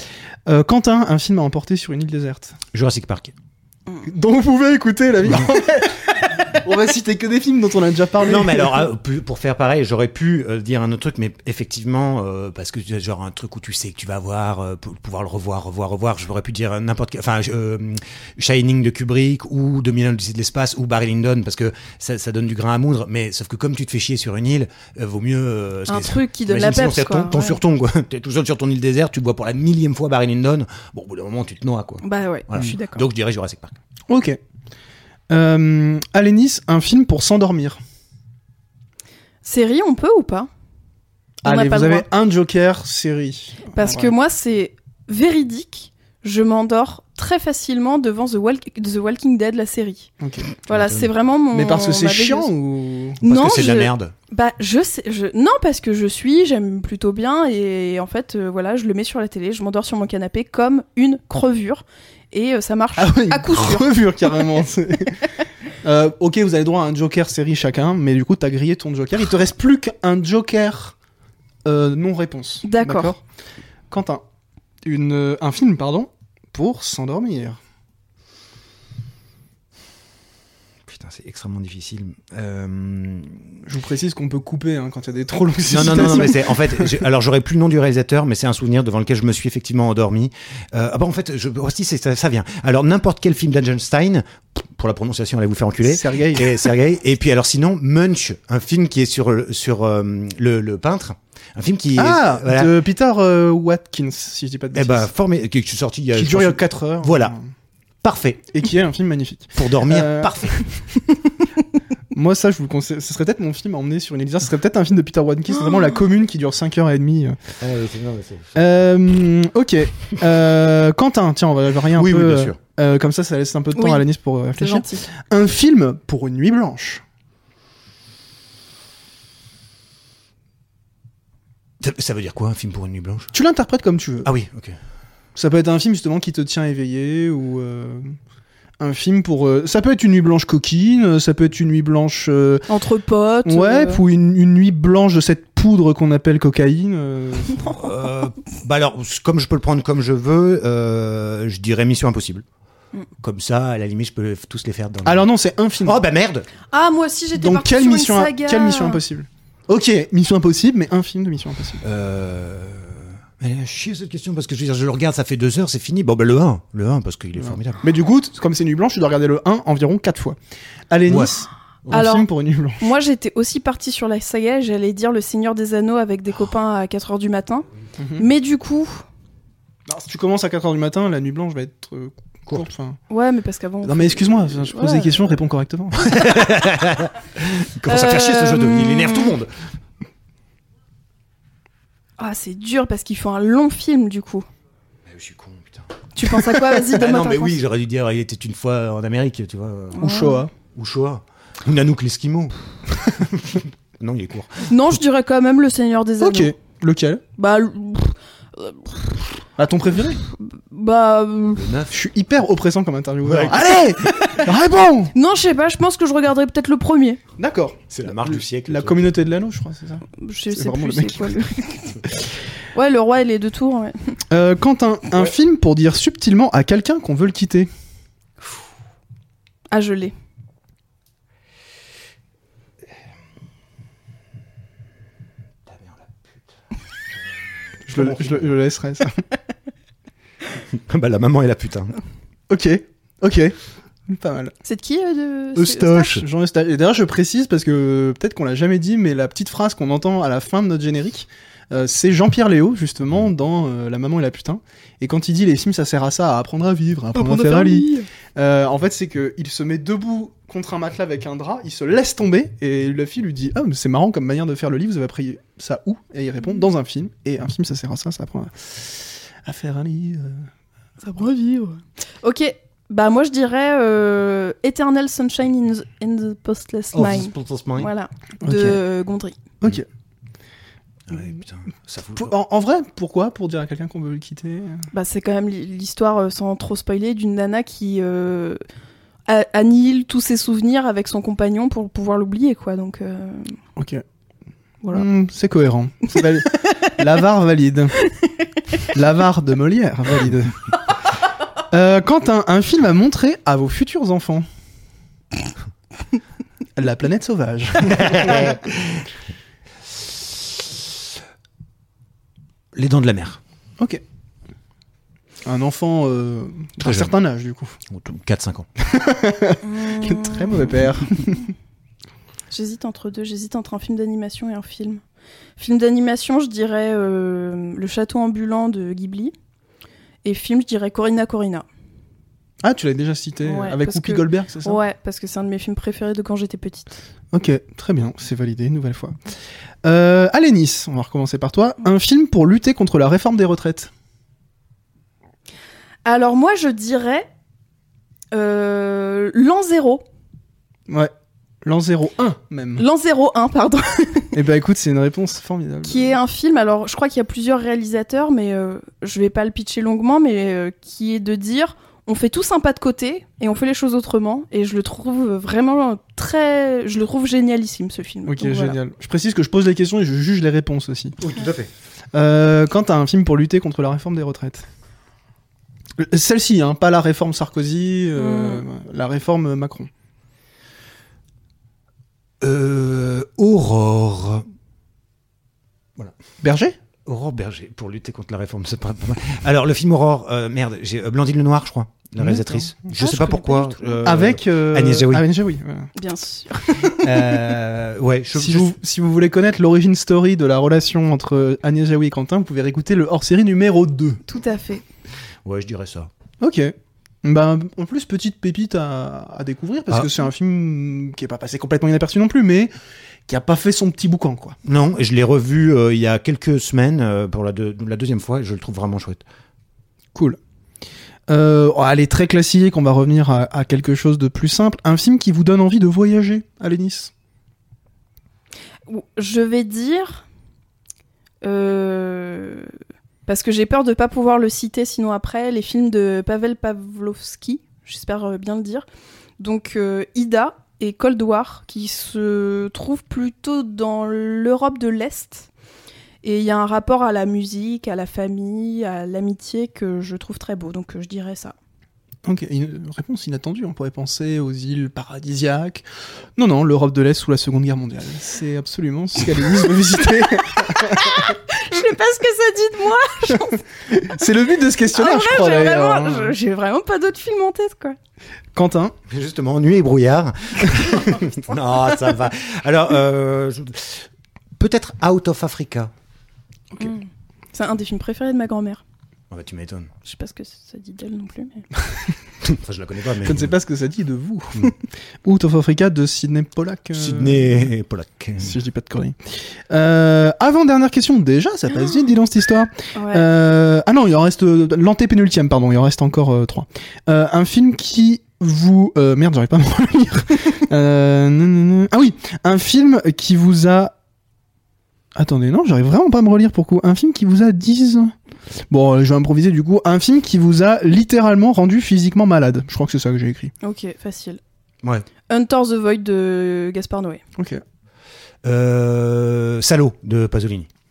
Euh, Quentin, un film à emporter sur une île déserte. Jurassic Park. Dont vous pouvez écouter l'avis. on va citer que des films dont on a déjà parlé. Non, mais alors, euh, pu- pour faire pareil, j'aurais pu euh, dire un autre truc, mais effectivement, euh, parce que tu as genre un truc où tu sais que tu vas avoir, euh, pour pouvoir le revoir, revoir, revoir, j'aurais pu dire n'importe quel, enfin, je- euh, Shining de Kubrick ou 2001 Odyssée de l'espace ou Barry Lyndon, parce que ça, ça donne du grain à moudre, mais sauf que comme tu te fais chier sur une île, euh, vaut mieux. euh, un c'est- truc qui donne la Imagine sinon, peps, c'est quoi. ton, ton ouais. sur ton, quoi. T'es tout seul sur ton île déserte, tu bois pour la millième fois Barry Lyndon. Bon, au bout d'un moment, tu te noies, quoi. Bah ouais, Voilà. je suis d'accord. Donc, je dirais Jurassic Park. Ok. Euh, Alénis, un film pour s'endormir. Série, on peut ou pas On n'a Allez, pas vous le avez un Joker série. Parce que moi, c'est véridique. Je m'endors très facilement devant The, Walk- The Walking Dead, la série. que. Voilà, c'est vraiment mon. Mais parce que c'est ma veilleuse. chiant ou. Parce non, que c'est de la je- merde. Bah, je sais. Je... Non, parce que je suis, j'aime plutôt bien, et en fait, euh, voilà, je le mets sur la télé, je m'endors sur mon canapé comme une crevure, et euh, ça marche. Ah oui, une À coup sûr. crevure, carrément. c'est- Euh, ok, vous avez droit à un Joker série chacun, mais du coup, t'as grillé ton Joker. Il te reste plus qu'un Joker euh, non-réponse. D'accord. Quentin, une, euh, un film, pardon, pour s'endormir. Putain, c'est extrêmement difficile. Euh, Je vous précise qu'on peut couper hein, quand il y a des trop longues Non, citations. non, non, non, mais c'est en fait. j'ai- Alors, j'aurais plus le nom du réalisateur, mais c'est un souvenir devant lequel je me suis effectivement endormi. Euh, ah bah en fait, je, oh, si, c'est- ça, ça vient. Alors n'importe quel film d'Agenstein, pour la prononciation, allez vous faire enculer. Sergueï. Et Sergei. Et puis alors sinon, Munch, un film qui est sur sur euh, le, le peintre. Un film qui Ah, est, voilà. de Peter euh, Watkins, si je dis pas de Eh bêtises. ben, formé, qui est sorti il y a, qui je dure pense, 4 heures. Voilà. parfait. Et qui est un film magnifique. Pour dormir, Euh, parfait. Moi, ça, je vous le conseille. Ce serait peut-être mon film à emmener sur une île déserte. Ce serait peut-être un film de Peter Watkins, vraiment La Commune qui dure 5h30. Euh, ok. Euh, Quentin, tiens, on va varier un oui, peu. oui, bien sûr. euh, euh, comme ça, ça laisse un peu de temps Oui. à Alanis pour euh, C'est réfléchir. gentil. Un film pour une nuit blanche. Ça, ça veut dire quoi, un film pour une nuit blanche Tu l'interprètes comme tu veux. Ah oui, ok. Ça peut être un film justement qui te tient éveillé ou euh, un film pour. euh, ça peut être une nuit blanche coquine, ça peut être une nuit blanche. euh, Entre potes. ouais, euh, ou une, une nuit blanche de cette poudre qu'on appelle cocaïne. euh. Euh, bah alors, c- comme je peux le prendre comme je veux, euh, je dirais Mission Impossible. Mm. Comme ça, à la limite, je peux tous les faire dans le- Alors non, c'est un film. Oh bah merde Ah, moi aussi, j'étais Donc partie quelle sur une mission, saga. quelle mission impossible Ok, mission impossible, mais un film de mission impossible. euh... Elle a chier cette question parce que je veux dire, je le regarde, ça fait deux heures, c'est fini. Bon bah le 1, le 1 parce qu'il est formidable. Mais du coup, t- comme c'est Nuit Blanche, tu dois regarder le 1 environ 4 fois. Allez, Ouais. Nice, un Alors- film pour une Nuit Blanche. Moi, j'étais aussi partie sur la saga. J'allais dire Le Seigneur des Anneaux avec des copains à 4h du matin. Mhm. Mais du coup. Alors, si tu commences à 4h du matin, la Nuit Blanche va être euh, courte. Courte. enfin. Ouais, mais parce qu'avant. Non mais excuse-moi, je pose Ouais. des questions, réponds correctement. Il commence à faire chier ce jeu de... Il énerve tout le monde. Euh, Ah, c'est dur parce qu'il faut un long film, du coup. Mais je suis con, putain. Tu penses à quoi Vas-y, Ah donne-moi non ta mais oui, réponse. j'aurais dû dire, il était une fois en Amérique, tu vois. Ou Shoah. Ou Shoah. Ou Nanook l'Esquimau. non, il est court. Non, je dirais quand même Le Seigneur des Anneaux. Ok, lequel Bah, l- Bah ton préféré bah. euh, Le 9. Je suis hyper oppressant comme intervieweur. Ouais. Allez Réponds Non, je sais pas, je pense que je regarderais peut-être le premier. D'accord. C'est la marque Le- du siècle. La ça. communauté de l'anneau, je crois, c'est ça. Je C'est sais vraiment plus le c'est mec qui quoi le. ouais, le roi et les deux tours. ouais. Euh, Quentin, un film pour dire subtilement à quelqu'un qu'on veut le quitter. Ah, je l'ai. Je le, je le- je le laisserai, ça. bah la maman et la putain. ok, ok. Pas mal. C'est de qui euh, de... c'est- Eustache. Jean Eustache. Et d'ailleurs, je précise parce que euh, peut-être qu'on l'a jamais dit, mais la petite phrase qu'on entend à la fin de notre générique, euh, c'est Jean-Pierre Léo justement dans euh, La Maman et la Putain. Et quand il dit les films, ça sert à ça, à apprendre à vivre, Ah, à apprendre à faire un lit. Euh, en fait, c'est que il se met debout contre un matelas avec un drap, il se laisse tomber et la fille lui dit ah mais c'est marrant comme manière de faire le lit, vous avez appris ça où Et il répond dans un film. Et un film, ça sert à ça, ça apprend à, à faire un lit. euh. Ça pourrait vivre. Ok, bah moi je dirais euh, Eternal Sunshine in the, in the Postless Mind. Voilà, de euh, Gondry. Ok. Ah Ouais, putain, ça fout. Pour- en, en vrai, pourquoi Pour dire à quelqu'un qu'on veut le quitter euh. Bah, c'est quand même l'hi- l'histoire, euh, sans trop spoiler, d'une nana qui euh, a- annihile tous ses souvenirs avec son compagnon pour pouvoir l'oublier, quoi. Donc euh, Ok. voilà. Hmm, c'est cohérent. C'est vali- L'avare valide. L'avare de Molière valide. Euh, Quentin, un film à montrer à vos futurs enfants. La planète sauvage. Les dents de la mer. ok. Un enfant euh, d'un Très jeune. certain âge, du coup. 4-5 ans. Mmh. Très mauvais père. J'hésite entre deux, j'hésite entre un film d'animation et un film. Film d'animation, je dirais euh, Le Château ambulant de Ghibli. Et film, je dirais Corina Corina. Ah, tu l'as déjà cité Ouais, avec parce Whoopi que- Goldberg, c'est ça Ouais, parce que c'est un de mes films préférés de quand j'étais petite. Ok, très bien, c'est validé une nouvelle fois. Euh, allez, Nice, on va recommencer par toi. Un film pour lutter contre la réforme des retraites. Alors moi, je dirais euh, L'an 0. Ouais. L'an 01 même. L'an 01, pardon. Eh ben écoute, c'est une réponse formidable. qui est un film, alors je crois qu'il y a plusieurs réalisateurs, mais euh, je vais pas le pitcher longuement, mais euh, qui est de dire on fait tous un pas de côté et on fait les choses autrement. Et je le trouve vraiment très. Je le trouve génialissime ce film. Ok, Donc, voilà. génial. Je précise que je pose les questions et je juge les réponses aussi. Oui, tout à fait. Euh, quand t'as un film pour lutter contre la réforme des retraites Le- Celle-ci, hein, pas la réforme Sarkozy, euh, Hmm. la réforme Macron. Euh, Aurore. Berger Aurore Berger, pour lutter contre la réforme, c'est pas pas mal. Alors, le film Aurore, euh, merde, j'ai euh, Blandine Lenoir, je crois. la réalisatrice. Je Ah, sais je pas connais pourquoi. pas du tout. euh, Avec euh, Agnès Jaoui. Agnès Jaoui, voilà. Bien sûr. euh, ouais, je, si, je- vous, si vous voulez connaître l'origine story de la relation entre Agnès Jaoui et Quentin, vous pouvez réécouter le hors-série numéro 2. Tout à fait. ouais, je dirais ça. Ok. Ben, en plus, petite pépite à, à découvrir, parce Ah. que c'est un film qui est pas passé complètement inaperçu non plus, mais qui a pas fait son petit boucan, quoi. Non, et je l'ai revu euh, il y a quelques semaines euh, pour la, deux- la deuxième fois. et Je le trouve vraiment chouette. Cool. Euh, oh, allez, très classique, on va revenir à, à quelque chose de plus simple. Un film qui vous donne envie de voyager. Allez, Nice. Ou- Je vais dire. euh, Parce que j'ai peur de pas pouvoir le citer sinon après, les films de Pavel Pavlovsky, j'espère euh, bien le dire. Donc euh, Ida et Cold War, qui se trouvent plutôt dans l'Europe de l'Est. Et il y a un rapport à la musique, à la famille, à l'amitié que je trouve très beau. Donc euh, je dirais ça. Ok, une réponse inattendue, on pourrait penser aux îles paradisiaques. Non, non, l'Europe de l'Est sous la Seconde Guerre mondiale. C'est absolument ce qu'Allez, Nice veut visiter. je sais pas ce que ça dit de moi. C'est le but de ce questionnaire, En je crois. vrai, Ah, j'ai d'ailleurs, vraiment, hein. je- j'ai vraiment pas d'autres films en tête quoi. Quentin Justement, nuit et brouillard. non, ça va. Alors, euh, je- peut-être Out of Africa. Ok. Mm. C'est un des films préférés de ma grand-mère. Ah bah, tu m'étonnes. Je sais pas ce que ça dit d'elle non plus. Mais... Enfin, je la connais pas, mais. Je ne sais pas ce que ça dit de vous. Mm. Out of Africa de Sidney Pollack. euh, Sydney Pollack. Si je dis pas de conneries. Euh, Avant-dernière question, déjà, ça passe vite, dis donc cette histoire. Ouais. Euh, ah non, il en reste euh, l'antépénultième, pardon, il en reste encore euh, trois. Euh, un film qui vous euh, merde, j'arrive pas à me relire. Euh, nan, nan, nan. ah oui, un film qui vous a attendez non, j'arrive vraiment pas à me relire pour coup. Un film qui vous a 10 Bon, euh, je vais improviser du coup. Un film qui vous a littéralement rendu physiquement malade. Je crois que c'est ça que j'ai écrit. Euh, Ok, facile. Ouais. Hunter the Void de Gaspard Noé. Ok. Euh, Salaud de Pasolini.